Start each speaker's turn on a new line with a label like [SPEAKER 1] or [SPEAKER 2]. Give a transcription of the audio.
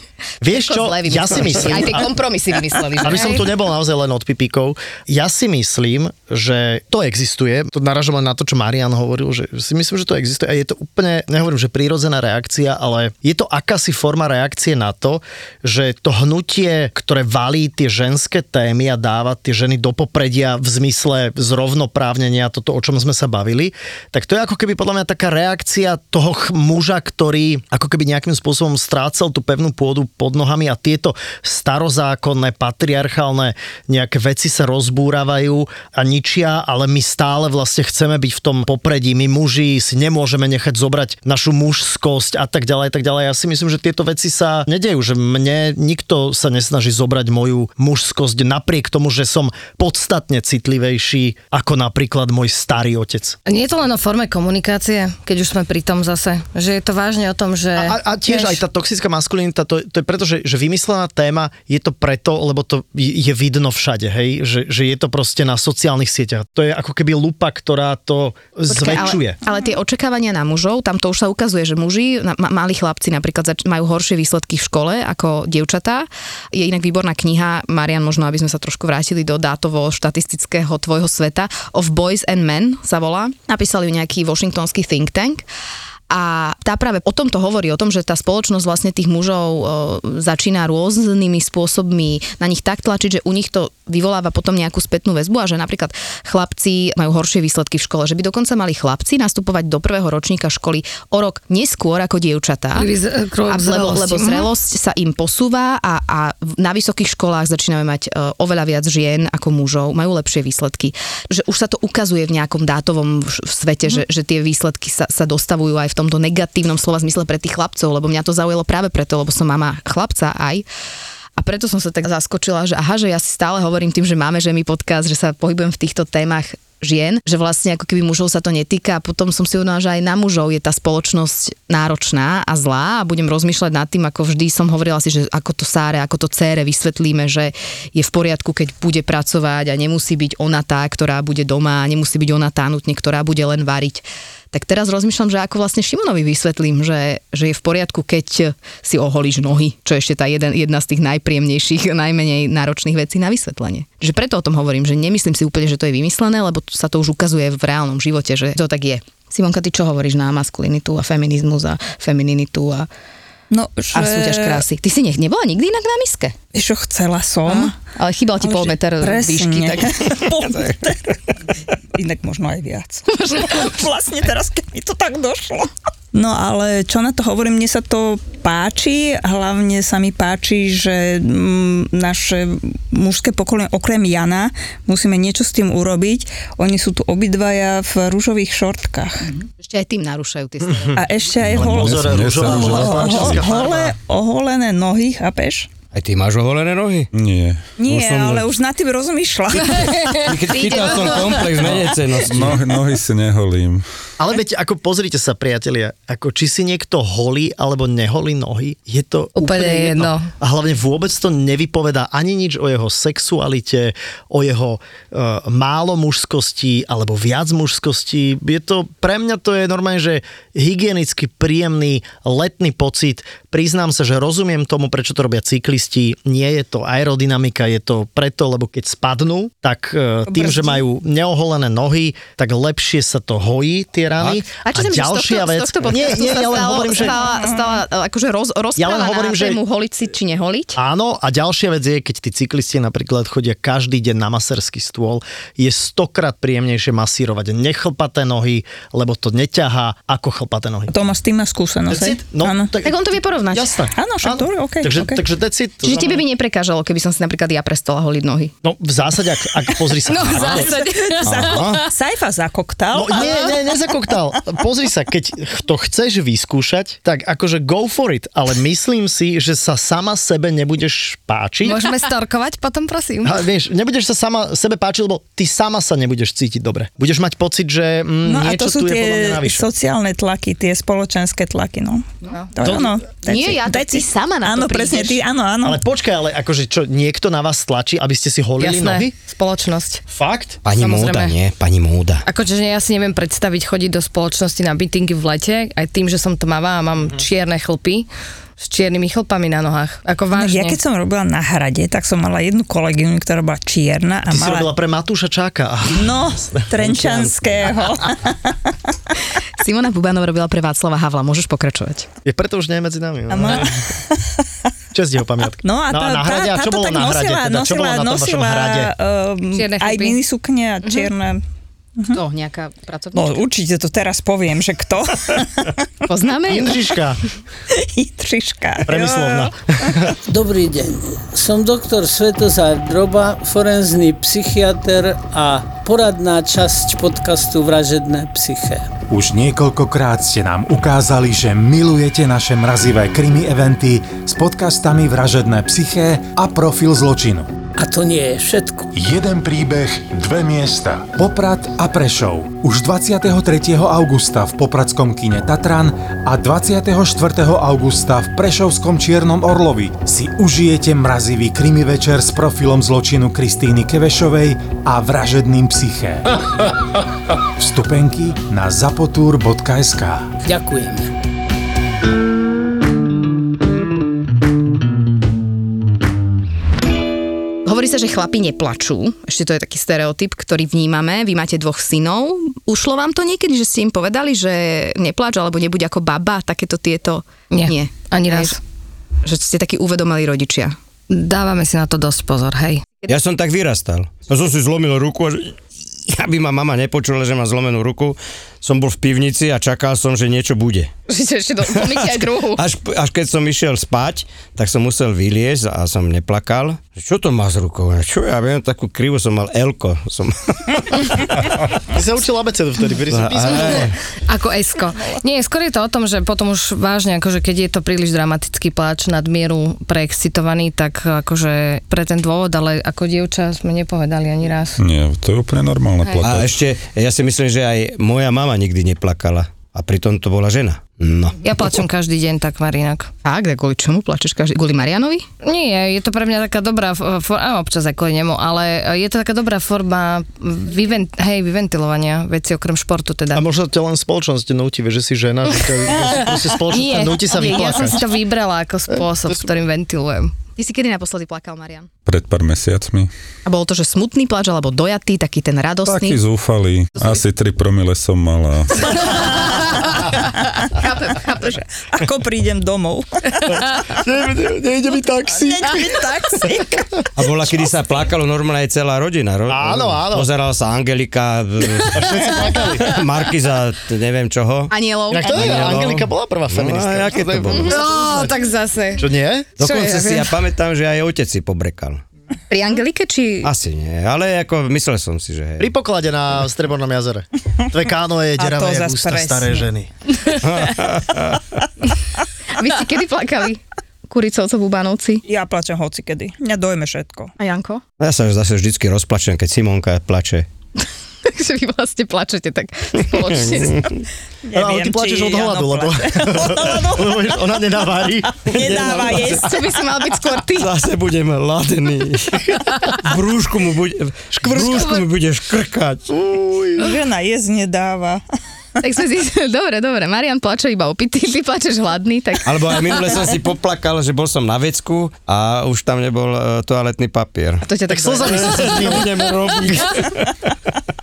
[SPEAKER 1] Všetko
[SPEAKER 2] Vieš čo,
[SPEAKER 1] zlé
[SPEAKER 2] ja si
[SPEAKER 1] vymysleli.
[SPEAKER 2] myslím,
[SPEAKER 1] Aj tie kompromisy vymysleli. že?
[SPEAKER 2] aby som tu nebol naozaj len od pipíkov, ja si myslím, že to existuje, to naražom len na to, čo Marian hovoril, že si myslím, že to existuje a je to úplne, nehovorím, že prírodzená reakcia, ale je to akási forma reakcie na to, že to hnutie, ktoré valí tie ženské témy a dáva tie ženy do popredia v zmysle zrovnoprávnenia, toto, o čom sme sa bavili, tak to je ako keby podľa mňa taká reakcia toho ch- muža, ktorý ako keby nejakým spôsobom strácal tú pevnú pôdu pod nohami a tieto starozákonné, patriarchálne nejaké veci sa rozbúravajú a ničia, ale my stále vlastne chceme byť v tom popredí. My muži si nemôžeme nechať zobrať našu mužskosť a tak ďalej, tak ďalej. Ja si myslím, že tieto veci sa nedejú, že mne nikto sa nesnaží zobrať moju mužskosť napriek tomu, že som podstatne citlivejší ako napríklad môj starý otec.
[SPEAKER 3] Nie je to len o forme komunikácie, keď už sme pri tom zase, že je to vážne o tom, že...
[SPEAKER 2] A, a tiež aj tá toxická maskulinita, to, to je preto, že, že vymyslená téma je to preto, lebo to je je vidno všade, hej, že, že je to proste na sociálnych sieťach. To je ako keby lupa, ktorá to
[SPEAKER 1] Počkaj,
[SPEAKER 2] zväčšuje.
[SPEAKER 1] Ale, ale tie očakávania na mužov, tam to už sa ukazuje, že muži, na, ma, malí chlapci napríklad zač- majú horšie výsledky v škole ako dievčatá. Je inak výborná kniha, Marian, možno aby sme sa trošku vrátili do dátovo štatistického tvojho sveta, Of Boys and Men sa volá. Napísali ju nejaký washingtonský think tank. A tá práve o tomto hovorí, o tom, že tá spoločnosť vlastne tých mužov e, začína rôznymi spôsobmi na nich tak tlačiť, že u nich to vyvoláva potom nejakú spätnú väzbu a že napríklad chlapci majú horšie výsledky v škole, že by dokonca mali chlapci nastupovať do prvého ročníka školy o rok neskôr ako dievčatá.
[SPEAKER 3] Pri vyz-
[SPEAKER 1] A
[SPEAKER 3] krok
[SPEAKER 1] lebo,
[SPEAKER 3] zrelosti.
[SPEAKER 1] lebo zrelosť sa im posúva a, a v- na vysokých školách začíname mať e, oveľa viac žien ako mužov, majú lepšie výsledky. Že už sa to ukazuje v nejakom dátovom v- v svete, že, že tie výsledky sa, sa dostavujú aj v tomto negatívnom slova zmysle pre tých chlapcov, lebo mňa to zaujalo práve preto, lebo som mama chlapca aj. A preto som sa tak zaskočila, že aha, že ja si stále hovorím tým, že máme ženy podcast, že sa pohybujem v týchto témach žien, že vlastne ako keby mužov sa to netýka a potom som si uvedomila, že aj na mužov je tá spoločnosť náročná a zlá a budem rozmýšľať nad tým, ako vždy som hovorila si, že ako to Sáre, ako to cére vysvetlíme, že je v poriadku, keď bude pracovať a nemusí byť ona tá, ktorá bude doma, a nemusí byť ona tá nutne, ktorá bude len variť. Tak teraz rozmýšľam, že ako vlastne Šimonovi vysvetlím, že, že je v poriadku, keď si oholíš nohy, čo je ešte tá jeden, jedna z tých najpríjemnejších, najmenej náročných vecí na vysvetlenie. Že preto o tom hovorím, že nemyslím si úplne, že to je vymyslené, lebo t- sa to už ukazuje v reálnom živote, že to tak je. Simonka, ty čo hovoríš na maskulinitu a feminizmus a femininitu a,
[SPEAKER 4] No,
[SPEAKER 1] a súťaž krásy? Ty si ne, nebola nikdy inak na miske?
[SPEAKER 4] Čo chcela som.
[SPEAKER 1] Ale chýbal ti
[SPEAKER 4] Ale
[SPEAKER 1] pol
[SPEAKER 4] že-
[SPEAKER 1] meter
[SPEAKER 4] presne.
[SPEAKER 1] výšky, tak
[SPEAKER 4] Pol meter. Inak možno aj viac. vlastne teraz, keď mi to tak došlo. No ale čo na to hovorím, mne sa to páči, hlavne sa mi páči, že mm, naše mužské pokolenie, okrem Jana, musíme niečo s tým urobiť. Oni sú tu obidvaja v rúžových šortkách.
[SPEAKER 1] ešte aj tým narúšajú tie stereotypy.
[SPEAKER 4] A ešte aj
[SPEAKER 2] Ale
[SPEAKER 4] hol,
[SPEAKER 5] mne
[SPEAKER 2] pozor,
[SPEAKER 5] sa- mne sa
[SPEAKER 2] rúžová,
[SPEAKER 5] už-
[SPEAKER 2] hol- pančelská
[SPEAKER 4] hole,
[SPEAKER 2] farba.
[SPEAKER 4] oholené nohy, chápeš?
[SPEAKER 6] Aj ty máš oholené nohy?
[SPEAKER 5] Nie.
[SPEAKER 6] Už
[SPEAKER 4] Nie,
[SPEAKER 6] som-
[SPEAKER 4] ale už na tým rozmýšľam.
[SPEAKER 6] Keď chytal som komplex menecenosti.
[SPEAKER 5] No, nohy si neholím.
[SPEAKER 2] Ale veď, ako pozrite sa, priatelia, ako či si niekto holí alebo neholí nohy, je to úplne,
[SPEAKER 3] Úplne jedno.
[SPEAKER 2] A hlavne vôbec to nevypovedá ani nič o jeho sexualite, o jeho e, málo mužskosti alebo viac mužskosti. Je to, pre mňa to je normálne, že hygienicky príjemný letný pocit. Priznám sa, že rozumiem tomu, prečo to robia cyklisti. Nie je to aerodynamika, je to preto, lebo keď spadnú, tak e, tým, že majú neoholené nohy, tak lepšie sa to hojí tie rany.
[SPEAKER 1] A čo sa mi že z
[SPEAKER 2] ďalšia
[SPEAKER 1] tohto,
[SPEAKER 2] vec...
[SPEAKER 1] Z tohto
[SPEAKER 2] nie,
[SPEAKER 1] podcastu
[SPEAKER 2] nie,
[SPEAKER 1] sa
[SPEAKER 2] ja len
[SPEAKER 1] stalo,
[SPEAKER 2] hovorím, že...
[SPEAKER 1] stala,
[SPEAKER 3] Mhm.
[SPEAKER 1] stala, e, akože roz, rozpráva
[SPEAKER 2] hovorím,
[SPEAKER 1] na
[SPEAKER 2] že-
[SPEAKER 1] tému holiť si či neholiť.
[SPEAKER 2] Áno, a ďalšia vec je, keď tí cyklisti napríklad chodia každý deň na maserský stôl, je stokrát príjemnejšie masírovať nechlpaté nohy, lebo to neťahá ako chlpaté nohy.
[SPEAKER 4] Tomáš, ty máš skúsenosť, hej?
[SPEAKER 2] That's it. No,
[SPEAKER 4] Áno.
[SPEAKER 1] Tak on to vie porovnať.
[SPEAKER 2] Jasné.
[SPEAKER 4] Áno, však dobre, okej,
[SPEAKER 2] takže,
[SPEAKER 4] okej.
[SPEAKER 2] takže that's holiť. To
[SPEAKER 1] Čiže tebe by neprekážalo, keby som si napríklad ja prestala holiť nohy.
[SPEAKER 2] No v zásade, ak, ak pozri sa.
[SPEAKER 1] No, v zásade.
[SPEAKER 6] Aha.
[SPEAKER 4] Sajfa
[SPEAKER 2] No,
[SPEAKER 4] zakoktal.
[SPEAKER 2] nie, nie, nezakoktal. Pozri sa, keď ch- to chceš vyskúšať, tak akože go for it, ale myslím si, že sa sama sebe nebudeš páčiť.
[SPEAKER 3] Môžeme storkovať potom, prosím.
[SPEAKER 2] A vieš, nebudeš sa sama sebe páčiť, lebo ty sama sa nebudeš cítiť dobre. Budeš mať pocit, že mm,
[SPEAKER 4] No a
[SPEAKER 2] niečo
[SPEAKER 4] to sú
[SPEAKER 2] tu je podľa
[SPEAKER 4] tie
[SPEAKER 2] mňa navyše.
[SPEAKER 4] sociálne tlaky, tie spoločenské tlaky, no. To,
[SPEAKER 2] To-
[SPEAKER 4] no
[SPEAKER 1] Nie, ja, tak ty sama na to
[SPEAKER 4] Áno, presne,
[SPEAKER 1] prídeš.
[SPEAKER 4] ty, áno, áno.
[SPEAKER 2] Ale počkaj, ale akože čo, niekto na vás tlačí, aby ste si holili nohy?
[SPEAKER 3] Jasné, spoločnosť.
[SPEAKER 2] Fakt?
[SPEAKER 6] Pani
[SPEAKER 3] Samozrejme.
[SPEAKER 6] Múda, nie? Pani Múda.
[SPEAKER 3] Akože ja si neviem predstaviť chodiť do spoločnosti na meetingy v lete, aj tým, že som tmavá a mám
[SPEAKER 1] Mhm.
[SPEAKER 3] čierne chlpy s čiernymi chlpami na nohách. Ako vážne.
[SPEAKER 4] No, Ja keď som robila na hrade, tak som mala jednu kolegyňu, ktorá bola čierna a
[SPEAKER 2] Ty si
[SPEAKER 4] mala...
[SPEAKER 2] robila pre Matúša Čáka.
[SPEAKER 4] No, trenčanského.
[SPEAKER 1] Simona Bubanov robila pre Václava Havla, môžeš pokračovať.
[SPEAKER 2] Je preto už nie je medzi nami. No.
[SPEAKER 4] Ma-
[SPEAKER 2] Čest jeho pamiatky.
[SPEAKER 4] No a, tá,
[SPEAKER 2] na hrade,
[SPEAKER 4] tá,
[SPEAKER 2] a čo
[SPEAKER 4] táto
[SPEAKER 2] bolo
[SPEAKER 4] tak
[SPEAKER 2] na hrade?
[SPEAKER 4] nosila,
[SPEAKER 2] Teda, čo bolo
[SPEAKER 4] nosila,
[SPEAKER 2] na tom vašom
[SPEAKER 4] nosila
[SPEAKER 2] hrade?
[SPEAKER 3] Čierne
[SPEAKER 4] um, aj
[SPEAKER 3] chlpy.
[SPEAKER 4] minisukne a čierne...
[SPEAKER 3] Mhm.
[SPEAKER 1] To, nejaká
[SPEAKER 4] No
[SPEAKER 1] pracovníčka.
[SPEAKER 4] určite to teraz poviem, že kto.
[SPEAKER 1] Poznáme ju?
[SPEAKER 2] Indriška,
[SPEAKER 4] Chytriška.
[SPEAKER 2] premyslovná.
[SPEAKER 7] Dobrý deň. Som doktor Svetozár Droba, forenzný psychiatr a poradná časť podcastu Vražedné psyché.
[SPEAKER 8] Už niekoľkokrát ste nám ukázali, že milujete naše mrazivé krimi eventy s podcastami Vražedné psyché a Profil zločinu.
[SPEAKER 7] A to nie je všetko.
[SPEAKER 8] Jeden príbeh, dve miesta. Poprad a Prešov. Už 23. augusta v Popradskom kine Tatran a 24. augusta v Prešovskom Čiernom Orlovi si užijete mrazivý krimi večer s profilom zločinu Kristýny Kevešovej a vražedným psyché. Vstupenky na zapotur.sk
[SPEAKER 7] Ďakujeme.
[SPEAKER 1] Hovorí sa, že chlapi neplačú. Ešte to je taký stereotyp, ktorý vnímame. Vy máte dvoch synov. Ušlo vám to niekedy, že ste im povedali, že neplač alebo nebuď ako baba, takéto tieto?
[SPEAKER 3] Nie, ani raz.
[SPEAKER 1] Hej, Že ste takí uvedomili rodičia.
[SPEAKER 3] Dávame si na to dosť pozor, hej.
[SPEAKER 6] Ja som tak vyrastal. Ja som si zlomil ruku a že- aby ma mama nepočula, že mám zlomenú ruku, som bol v pivnici a čakal som, že niečo bude.
[SPEAKER 1] Že ste ešte doplníte aj druhú.
[SPEAKER 6] Až, až keď som išiel spať, tak som musel vyliesť a som neplakal. Že Čo to má s rukou? Ja, Čo ja viem, takú krivu som mal elko. Som...
[SPEAKER 2] Ty sa učil abecedu vtedy, kedy
[SPEAKER 3] No,
[SPEAKER 2] si písal.
[SPEAKER 3] Ako esko. Nie, skôr je to o tom, že potom už vážne, akože keď je to príliš dramatický pláč nadmieru preexcitovaný, tak akože pre ten dôvod, ale ako dievča sme nepovedali ani raz.
[SPEAKER 5] Nie, to je úplne normálne
[SPEAKER 6] A
[SPEAKER 5] plakať.
[SPEAKER 6] ešte, ja si myslím, že aj moja mama nikdy neplakala. A pritom to bola žena. No.
[SPEAKER 3] Ja plačem každý deň takmer inak.
[SPEAKER 1] Tak, tak kvôli čomu plačeš? Každý? Kvôli Marianovi?
[SPEAKER 3] Nie, je to pre mňa taká dobrá, for, a občas aj kvôli nemu, ale je to taká dobrá forma vyven, hej, vyventilovania veci okrem športu
[SPEAKER 2] A
[SPEAKER 3] teda.
[SPEAKER 2] možno ťa len spoločnosť núti, vieš, že si žena, že to je proste spoločnosť ťa núti sa
[SPEAKER 3] nie, ja som
[SPEAKER 2] vyplakať.
[SPEAKER 3] si to vybrala ako spôsob, s ktorým ventilujem.
[SPEAKER 1] Ty si kedy naposledy plakal, Marian?
[SPEAKER 5] Pred pár mesiacmi.
[SPEAKER 1] A bolo to, že smutný plač, alebo dojatý, taký ten
[SPEAKER 5] Taký
[SPEAKER 1] radostný.
[SPEAKER 5] zúfalý. Asi 3 promile som mal a
[SPEAKER 1] Chápem, chápem.
[SPEAKER 4] Ako prídem domov.
[SPEAKER 2] Nejde mi taxi.
[SPEAKER 4] Neďme taxík.
[SPEAKER 6] A bola, kedy sa plakalo normálne aj celá rodina. Ro-
[SPEAKER 2] Áno, áno.
[SPEAKER 6] Pozerala sa Angelika, e, Markiza, t- neviem čoho.
[SPEAKER 1] Anielov.
[SPEAKER 2] Tak to je,
[SPEAKER 6] Anielov.
[SPEAKER 2] Angelika bola prvá feministka.
[SPEAKER 6] No, a aké to bolo? No.
[SPEAKER 1] No, tak zase.
[SPEAKER 2] Čo nie?
[SPEAKER 6] Dokonca
[SPEAKER 1] ja
[SPEAKER 6] si ja pamätám, že aj otec si pobrekal.
[SPEAKER 1] Pri Angelike či...
[SPEAKER 6] Asi nie, ale ako myslel som si, že hej.
[SPEAKER 2] Pri poklade na Strebornom jazere. Tvoje káno je deravé,
[SPEAKER 4] to
[SPEAKER 2] jak
[SPEAKER 4] zas
[SPEAKER 2] ústa
[SPEAKER 4] presne.
[SPEAKER 2] staré ženy.
[SPEAKER 1] A vy ste kedy plakali? Kuricovcov Bubanovci.
[SPEAKER 4] Ja plačem hocikedy. Mňa dojme všetko.
[SPEAKER 1] A Janko?
[SPEAKER 6] Ja sa zase vždycky rozplačem, keď Simonka plače.
[SPEAKER 1] Takže vy vlastne plačete tak spoločne.
[SPEAKER 4] Neviem,
[SPEAKER 2] No, ale ty plačeš
[SPEAKER 4] či
[SPEAKER 2] od hladu,
[SPEAKER 4] ono
[SPEAKER 2] lebo,
[SPEAKER 4] plače.
[SPEAKER 2] lebo vieš, ona nenavári.
[SPEAKER 4] Nedáva jesť.
[SPEAKER 1] Co by si mal byť skôr ty?
[SPEAKER 6] Zase budem ladený. V brúšku mu bude, v brúšku mu bude škrkať.
[SPEAKER 4] Žena jesť nedáva.
[SPEAKER 1] Tak sme zistili, dobre, dobre, Marian plače iba opitý, ty plačeš hladný, tak...
[SPEAKER 6] Alebo aj minule som si poplakal, že bol som na vecku a už tam nebol e, toaletný papier.
[SPEAKER 1] To ťa tak,
[SPEAKER 2] Tak slzami si si
[SPEAKER 6] Čo budem robiť?